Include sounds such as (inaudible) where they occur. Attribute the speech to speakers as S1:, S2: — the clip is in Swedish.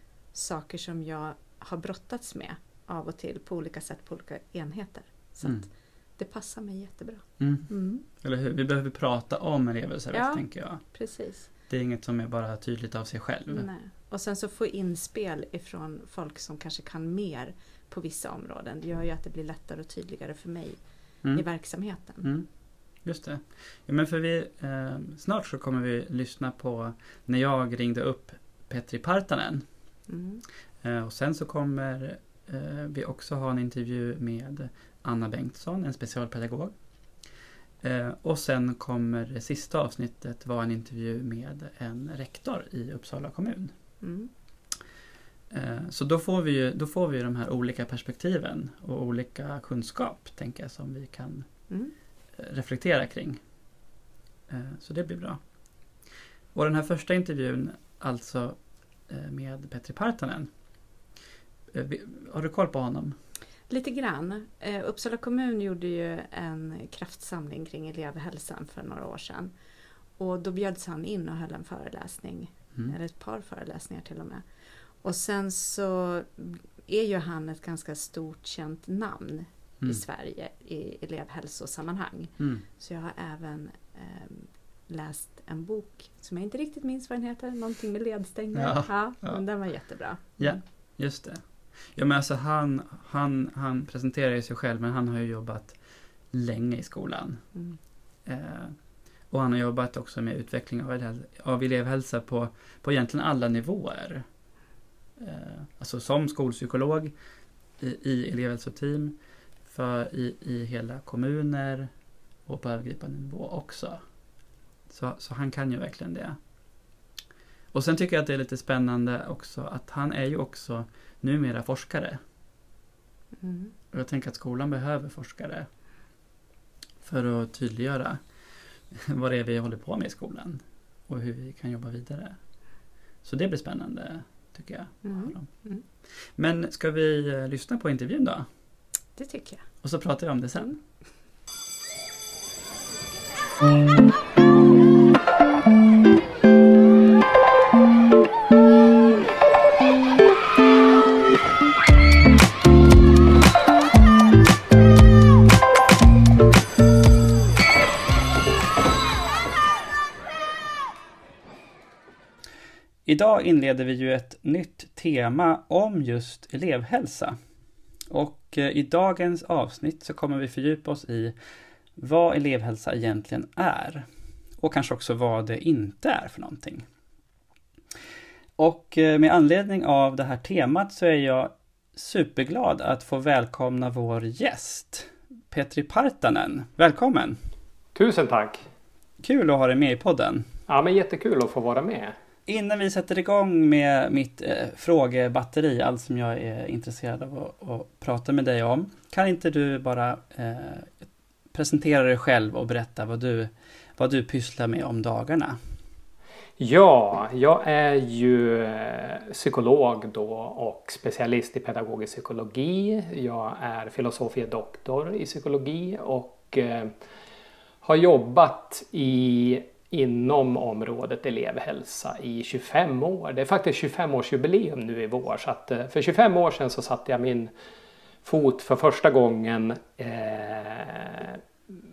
S1: saker som jag har brottats med av och till på olika sätt på olika enheter. Så
S2: Mm.
S1: det passar mig jättebra.
S2: Mm.
S1: Mm,
S2: Eller hur? Vi behöver prata om elevhälsoarbete
S1: Ja.
S2: tänker jag.
S1: precis.
S2: Det är inget som är bara tydligt av sig själv.
S1: Nej. Och sen så få inspel ifrån folk som kanske kan mer på vissa områden. Det gör ju att det blir lättare och tydligare för mig i
S2: Mm.
S1: verksamheten.
S2: Mm. Just det. Ja, men för vi, eh, snart så kommer vi lyssna på när jag ringde upp Petri Partanen.
S1: Mm.
S2: Eh, och sen så kommer vi också ha en intervju med Anna Bengtsson, en specialpedagog. Eh, och sen kommer det sista avsnittet vara en intervju med en rektor i Uppsala kommun.
S1: Mm.
S2: Eh, så då får, vi ju, då får vi de här olika perspektiven och olika kunskap, tänker jag, som vi kan
S1: Mm.
S2: eh, reflektera kring. Eh, Så det blir bra. Och den här första intervjun, alltså eh, med Petri Partanen. Eh, Har du koll på honom?
S1: Lite grann. Eh, Uppsala kommun gjorde ju en kraftsamling kring elevhälsan för några år sedan. Och då bjöds han in och höll en föreläsning,
S2: Mm.
S1: eller ett par föreläsningar till och med. Och sen så är ju han ett ganska stort känt namn
S2: Mm.
S1: i Sverige i elevhälsosammanhang.
S2: Mm.
S1: Så jag har även ehm, läst en bok som jag inte riktigt minns vad den heter, någonting med ledstänger.
S2: Ja,
S1: Ja,
S2: ja.
S1: Men den var jättebra.
S2: Ja.
S1: Mm.
S2: Just det. Ja men alltså han, han, han presenterar ju sig själv men han har ju jobbat länge i skolan.
S1: Mm.
S2: Eh, och han har jobbat också med utveckling av, av elevhälsa på, på egentligen alla nivåer. eh, alltså som skolpsykolog i, i elevhälsoteam, för i, i hela kommuner och på övergripande nivå också. Så, så han kan ju verkligen det. Och sen tycker jag att det är lite spännande också att han är ju också numera forskare.
S1: Mm.
S2: Och jag tänker att skolan behöver forskare för att tydliggöra (laughs) vad det är vi håller på med i skolan och hur vi kan jobba vidare. Så det blir spännande tycker jag.
S1: Mm. Mm.
S2: Men ska vi eh, lyssna på intervjun då?
S1: Det tycker jag.
S2: Och så pratar vi om det sen. Idag inleder vi ju ett nytt tema om just elevhälsa. Och eh, i dagens avsnitt så kommer vi fördjupa oss i vad elevhälsa egentligen är. Och kanske också vad det inte är för någonting. Och eh, med anledning av det här temat så är jag superglad att få välkomna vår gäst, Petri Partanen. Välkommen!
S3: Tusen tack!
S2: Kul att ha dig med i podden.
S3: Ja, men jättekul att få vara med.
S2: Innan vi sätter igång med mitt eh, frågebatteri, allt som jag är intresserad av att, att prata med dig om, kan inte du bara eh, presentera dig själv och berätta vad du, vad du pysslar med om dagarna?
S3: Ja, jag är ju eh, psykolog då och specialist i pedagogisk psykologi. Jag är filosofie doktor i psykologi och eh, har jobbat i, inom området elevhälsa i 25 år. Det är faktiskt 25-årsjubileum nu i vår. Så att, eh, för 25 år sedan så satte jag min fot för första gången eh,